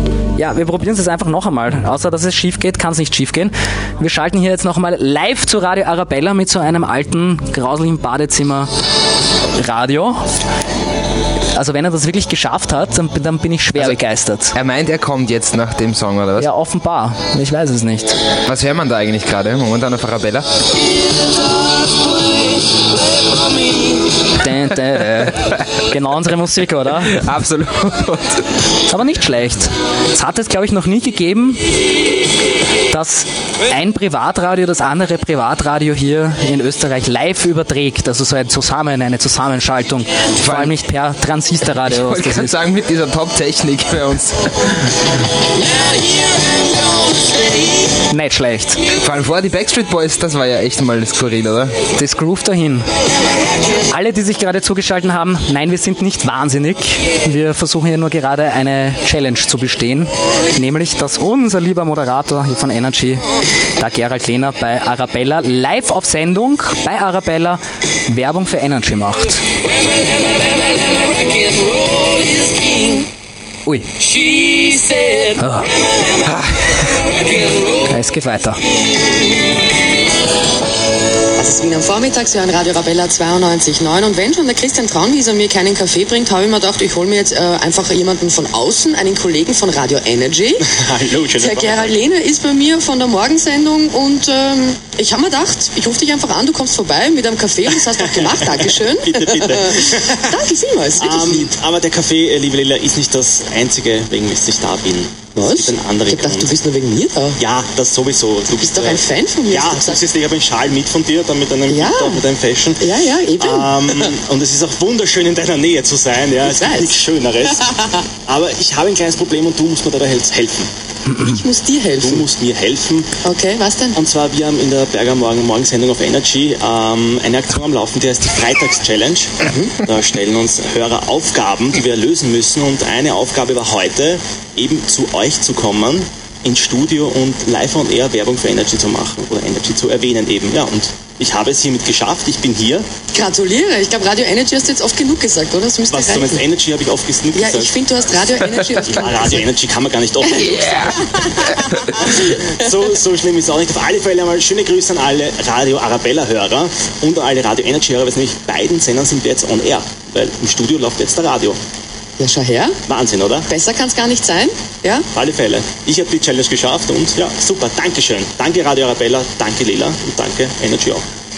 Ja, wir probieren es jetzt einfach noch einmal. Außer dass es schief geht, kann es nicht schief gehen. Wir schalten hier jetzt noch einmal live zu Radio Arabella mit so einem alten, grauslichen Badezimmer-Radio. Also wenn er das wirklich geschafft hat, dann, dann bin ich schwer Also- begeistert. Er meint, er kommt jetzt nach dem Song, oder was? Ja, offenbar. Ich weiß es nicht. Was hört man da eigentlich gerade? Momentan auf Arabella? Dä, dä, dä. genau unsere Musik, oder? Absolut. Aber nicht schlecht. Es hat es, glaube ich, noch nie gegeben, dass ein Privatradio das andere Privatradio hier in Österreich live überträgt. Also so ein Zusammen, eine Zusammenschaltung. Vor allem nicht per Transistorradio. was Ich das kann ist. sagen, mit dieser Top-Technik bei uns. Nicht schlecht. Vor allem vorher die Backstreet Boys, das war ja echt mal skurril, oder? Das Groove dahin. Alle, die sich gerade zugeschaltet haben, nein, wir sind nicht wahnsinnig. Wir versuchen hier nur gerade eine Challenge zu bestehen. Nämlich, dass unser lieber Moderator hier von Energy, der Gerald Lehner, bei Arabella live auf Sendung bei Arabella Werbung für Energy macht. Ui, es geht weiter. Es ist wieder am Vormittag, Sie hören Radio Rabella 92.9 und wenn schon der Christian Traunwieser mir keinen Kaffee bringt, habe ich mir gedacht, ich hole mir jetzt äh, einfach jemanden von außen, einen Kollegen von Radio Energy. Hallo, Der schönen Gerald Lehner ist bei mir von der Morgensendung und ähm, ich habe mir gedacht, ich rufe dich einfach an, du kommst vorbei mit einem Kaffee und das hast du auch gemacht, Dankeschön. Bitte, bitte. Danke vielmals, wirklich Ähm, lieb. aber der Kaffee, äh, liebe Lila, ist nicht das einzige, wegen wes ich da bin. Was? Es gibt einen anderen ich hab gedacht, Grund. du bist nur wegen mir da. ja, das sowieso. Du bist doch äh, ein Fan von mir, hast du Ja, du gesagt. siehst, ich habe einen Schal mit von dir, dann mit einem Ja. Hut, mit einem Fashion. Ja, ja, eben. Ähm, und es ist auch wunderschön, in deiner Nähe zu sein. Ja, es weiß. gibt nichts Schöneres. Aber ich habe ein kleines Problem und du musst mir dabei hel- helfen. Ich muss dir Du helfen. musst mir helfen. Okay, was denn? Und zwar, wir haben in der Berger Morgen Morgensendung auf Energy ähm, eine Aktion am Laufen, die heißt die Freitags-Challenge. Mhm. Da stellen uns Hörer Aufgaben, die wir lösen müssen. Und eine Aufgabe war heute, eben zu euch zu kommen, ins Studio und live und air Werbung für Energy zu machen oder Energy zu erwähnen eben. Ja, und ich habe es hiermit geschafft. Ich bin hier. Gratuliere, ich glaube Radio Energy hast du jetzt oft genug gesagt, oder? Das müsste Was du reichen. meinst, Energy habe ich oft genug Ja, gesagt. ich finde, du hast Radio Energy oft Ah, Radio Energy kann man gar nicht offen. so, so schlimm ist es auch nicht. Auf alle Fälle einmal schöne Grüße an alle Radio Arabella-Hörer und an alle Radio Energy-Hörer, weil es nämlich beiden Sendern sind wir jetzt on air. Weil im Studio läuft jetzt der Radio. Ja, schau her. Wahnsinn, oder? Auf Besser kann es gar nicht sein. Ja? alle Fälle. Ich habe die Challenge geschafft und ja, super. Dankeschön. Danke Radio Arabella, danke Lila und danke Energy auch.